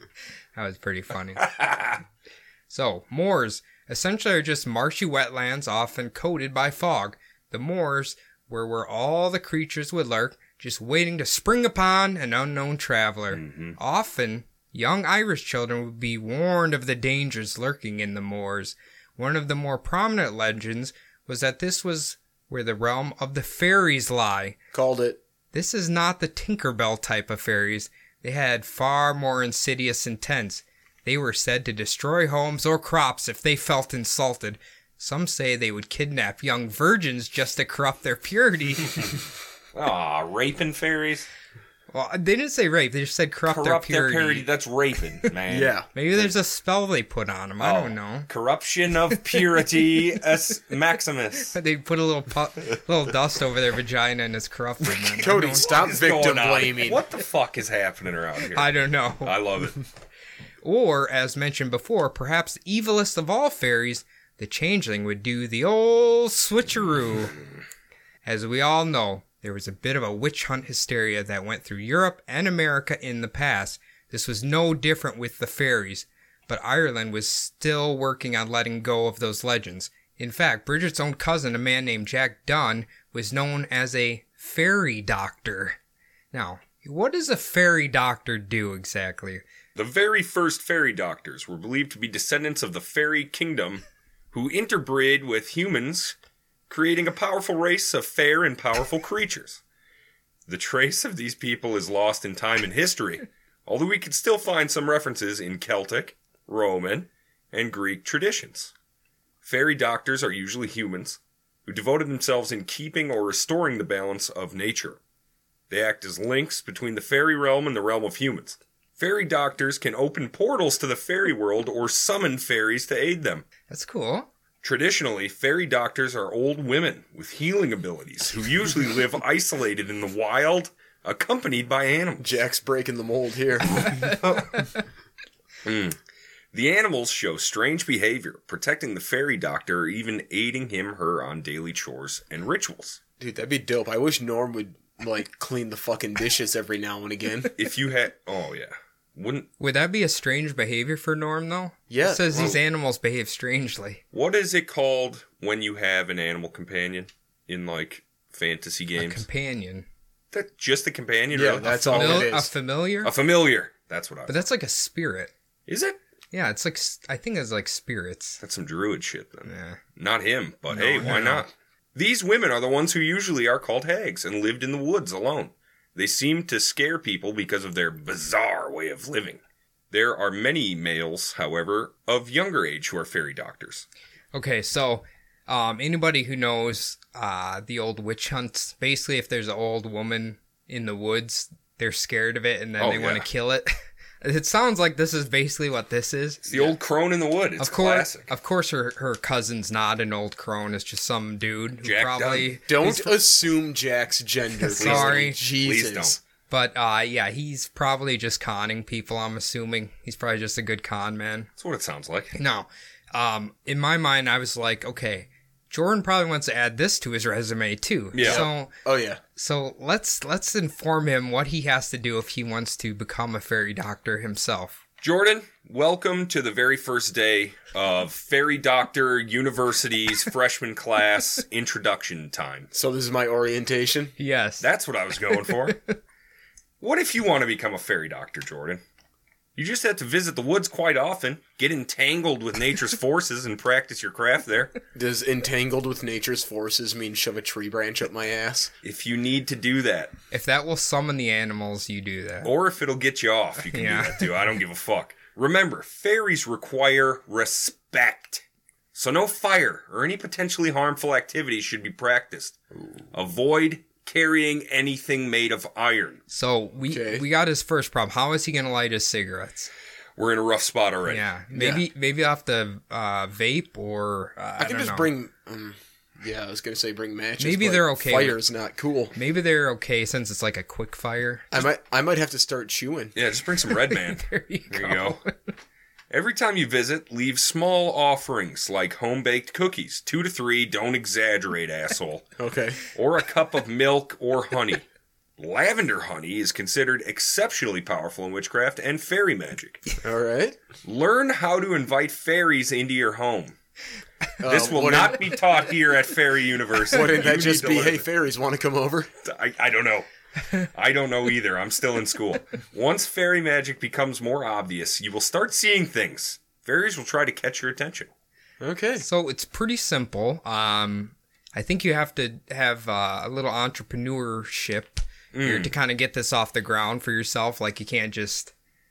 That was pretty funny. so, moors essentially are just marshy wetlands often coated by fog. The moors were where all the creatures would lurk, just waiting to spring upon an unknown traveler. Often, young Irish children would be warned of the dangers lurking in the moors. One of the more prominent legends was that this was where the realm of the fairies lie. Called it. This is not the Tinkerbell type of fairies. They had far more insidious intents. They were said to destroy homes or crops if they felt insulted. Some say they would kidnap young virgins just to corrupt their purity. Ah, raping fairies. well, they didn't say rape, they just said corrupt, Corrupt their, their purity. purity. That's raping, man. Yeah. Maybe there's a spell they put on them. I Oh. don't know. Corruption of purity, S- Maximus. They put a little pu- little dust over their vagina and it's corrupted. them. I Cody, don't- stop What's going victim on? blaming. What the fuck is happening around here? I don't know. I love it. Or, as mentioned before, perhaps the evilest of all fairies, the changeling would do the old switcheroo. As we all know, there was a bit of a witch hunt hysteria that went through Europe and America in the past. This was no different with the fairies, but Ireland was still working on letting go of those legends. In fact, Bridget's own cousin, a man named Jack Dunn, was known as a fairy doctor. Now, what does a fairy doctor do exactly? The very first fairy doctors were believed to be descendants of the fairy kingdom who interbred with humans, creating a powerful race of fair and powerful creatures. The trace of these people is lost in time and history, although we can still find some references in Celtic, Roman, and Greek traditions. Fairy doctors are usually humans who devoted themselves in keeping or restoring the balance of nature. They act as links between the fairy realm and the realm of humans. Fairy doctors can open portals to the fairy world or summon fairies to aid them. That's cool. Traditionally, fairy doctors are old women with healing abilities who usually live isolated in the wild, accompanied by animals. Jack's breaking the mold here. The animals show strange behavior, protecting the fairy doctor or even aiding him her on daily chores and rituals. Dude, that'd be dope. I wish Norm would like clean the fucking dishes every now and again. If you had oh yeah. Wouldn't Would that be a strange behavior for Norm though? Yeah. It says these Whoa. animals behave strangely. what is it called when you have an animal companion in like fantasy A games? companion. that just a companion? Yeah, really? that's all Mil- it a is. familiar? Oh, A familiar. That's what I. but that's like a spirit. Is it? Yeah, it's like s- I think it's like spirits. That's some druid shit then. Yeah. Not him, but hey, no, why no. not? These women are the ones who usually are called hags and lived in the woods alone. They seem to scare people because of their bizarre way of living. There are many males, however, of younger age who are fairy doctors. Okay, so um, anybody who knows uh, the old witch hunts, basically, if there's an old woman in the woods, they're scared of it and then Oh, they want yeah. to kill it. it sounds like this is basically what this is. It's the old crone in the wood. It's of course, Oh, classic. of course, her her cousin's not an old crone. It's just some dude who Jack probably Don't assume Jack's gender. Sorry. Jesus. Please don't. But uh, yeah, he's probably just conning people. I'm assuming he's probably just a good con man. That's what it sounds like. Now, um, in my mind, I was like, okay, Jordan probably wants to add this to his resume too. Yeah. So Oh yeah. so let's let's inform him what he has to do if he wants to become a fairy doctor himself. Jordan, welcome to the very first day of Fairy Doctor University's freshman class introduction time. So this is my orientation. Yes. That's what I was going for. what if you want to become a fairy doctor, Jordan? You just have to visit the woods quite often, get entangled with nature's forces, and practice your craft there. Does entangled with nature's forces mean shove a tree branch up my ass? If you need to do that, if that will summon the animals, you do that. or if it'll get you off, you can Yeah. do that too. I don't give a fuck. Remember, fairies require respect. So no fire or any potentially harmful activity should be practiced. Avoid carrying anything made of iron. So we Okay. we got his first problem. How is he gonna light his cigarettes? We're in a rough spot already. Yeah, maybe maybe off the uh, vape or uh, I, I, can don't just know. bring. Um, yeah, I was gonna say bring matches. Maybe but they're okay Fire with- is not cool. Maybe they're okay since it's like a quick fire. I might. I might have to start chewing. Yeah, just bring some red man. There you There go. you go. Every time you visit, leave small offerings like home baked cookies, two to three, don't exaggerate, asshole, Okay. or a cup of milk or honey. Lavender honey is considered exceptionally powerful in witchcraft and fairy magic. All right. Learn how to invite fairies into your home. Uh, This will wouldn't- not be taught here at Fairy University. Wouldn't You that just need to be, learn hey, this." fairies, want to come over? I, I don't know. I don't know either. I'm still in school. Once fairy magic becomes more obvious, you will start seeing things. Fairies will try to catch your attention. Okay. So it's pretty simple. Um, I think you have to have uh, a little entrepreneurship Mm. here to kind of get this off the ground for yourself. Like you can't just